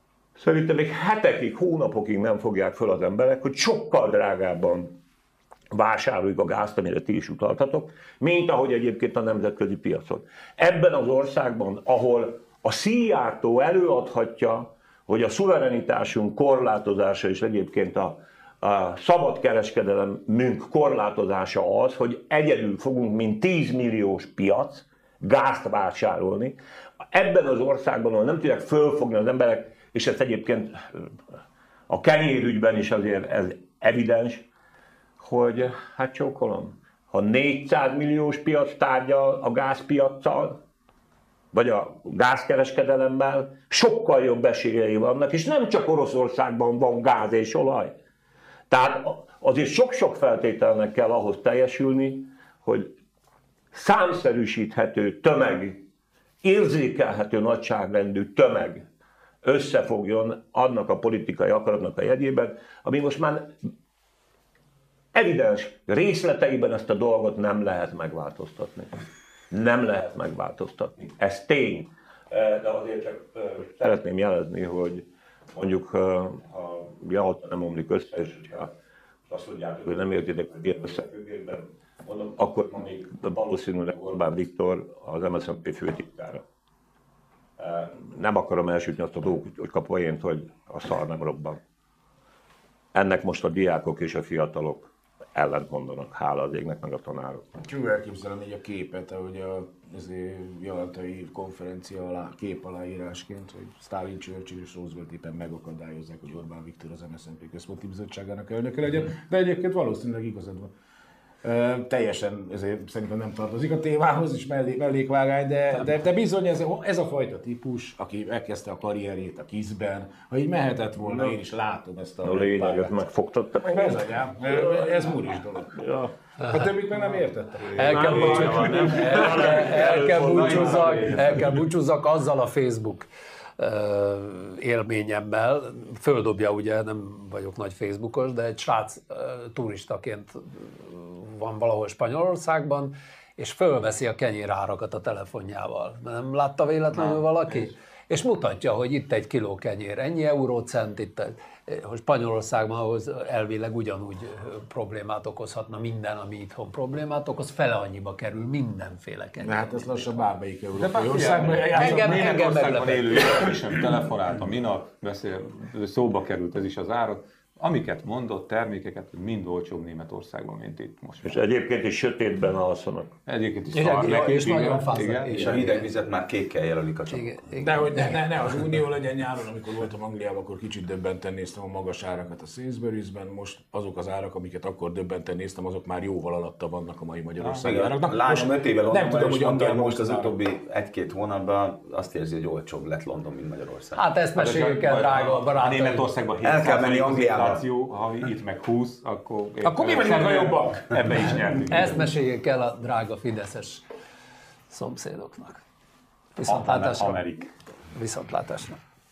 szerintem még hetekig, hónapokig nem fogják föl az emberek, hogy sokkal drágábban vásároljuk a gázt, amire ti is utaltatok, mint ahogy egyébként a nemzetközi piacon. Ebben az országban, ahol a szíjártó előadhatja, hogy a szuverenitásunk korlátozása és egyébként a, a szabad kereskedelemünk korlátozása az, hogy egyedül fogunk, mint 10 milliós piac, gázt vásárolni. Ebben az országban, ahol nem tudják fölfogni az emberek, és ez egyébként a kenyérügyben is azért ez evidens, hogy hát csókolom, ha 400 milliós piac tárgyal a gázpiacsal, vagy a gázkereskedelemmel, sokkal jobb esélyei vannak, és nem csak Oroszországban van gáz és olaj. Tehát azért sok-sok feltételnek kell ahhoz teljesülni, hogy számszerűsíthető tömeg, érzékelhető nagyságrendű tömeg összefogjon annak a politikai akaratnak a jegyében, ami most már evidens részleteiben ezt a dolgot nem lehet megváltoztatni. Nem lehet megváltoztatni. Ez tény. De azért csak szeretném jelezni, hogy mondjuk a Jalta nem omlik össze, és azt mondjátok, hogy nem értitek, hogy ilyen összefüggésben, mondom, akkor még valószínűleg Orbán Viktor az MSZNP főtitkára. Nem akarom elsütni azt a dolgot, hogy kap hogy a szar nem robban. Ennek most a diákok és a fiatalok ellent mondanak, hála az égnek, meg a tanárok. Csak elképzelem így a képet, ahogy a Jalantai konferencia alá, kép aláírásként, hogy Stalin, Churchill és Roosevelt éppen megakadályozzák, hogy Orbán Viktor az MSZNP központi bizottságának elnöke legyen, de egyébként valószínűleg igazad van teljesen ezért szerintem nem tartozik a témához, is mellé, mellékvágány, de, de, de bizony ez, ez a fajta típus, aki elkezdte a karrierjét a kizben, ha így mehetett volna, no. én is látom ezt a... A lényeget megfogtad. Ez anyám, ez muris dolog. Ja. A többit meg nem értettem. El kell, búcsúzzak, el, kell búcsúzzak, el kell búcsúzzak azzal a Facebook élményemmel, földobja ugye, nem vagyok nagy Facebookos, de egy srác turistaként van valahol Spanyolországban, és fölveszi a kenyérárakat a telefonjával. Nem látta véletlenül Na, valaki? És és mutatja, hogy itt egy kiló kenyér, ennyi eurócent, itt hogy Spanyolországban ahhoz elvileg ugyanúgy problémát okozhatna minden, ami itthon problémát okoz, fele annyiba kerül mindenféle kenyér. Hát ez lassan bármelyik európai országban. Engem, engem meglepett. élő sem telefonált a minap, beszél, szóba került ez is az árat amiket mondott, termékeket, mind olcsóbb Németországban, mint itt most. És egyébként is sötétben alszanak. Egyébként is szar nekik, és igen, nagyon igen, igen. És a hideg vizet már kékkel jelölik a csapat. De hogy ne, ne, ne, az Unió legyen nyáron, amikor voltam Angliában, akkor kicsit döbbenten néztem a magas árakat a Sainsbury's-ben, most azok az árak, amiket akkor döbbenten néztem, azok már jóval alatta vannak a mai Magyarországi áraknak. Lányom öt éve nem tudom, hogy Anglia most az utóbbi egy-két hónapban azt érzi, hogy olcsóbb lett London, mint Magyarország. Hát ezt meséljük el, drága barátaim. Németországban el kell menni Angliába infláció, ha itt meg 20, akkor... Akkor mi vagyunk a jobbak? Ebbe is nyertünk. Ezt meséljék el a drága fideszes szomszédoknak. Viszontlátásra. Amerik. Viszontlátásra.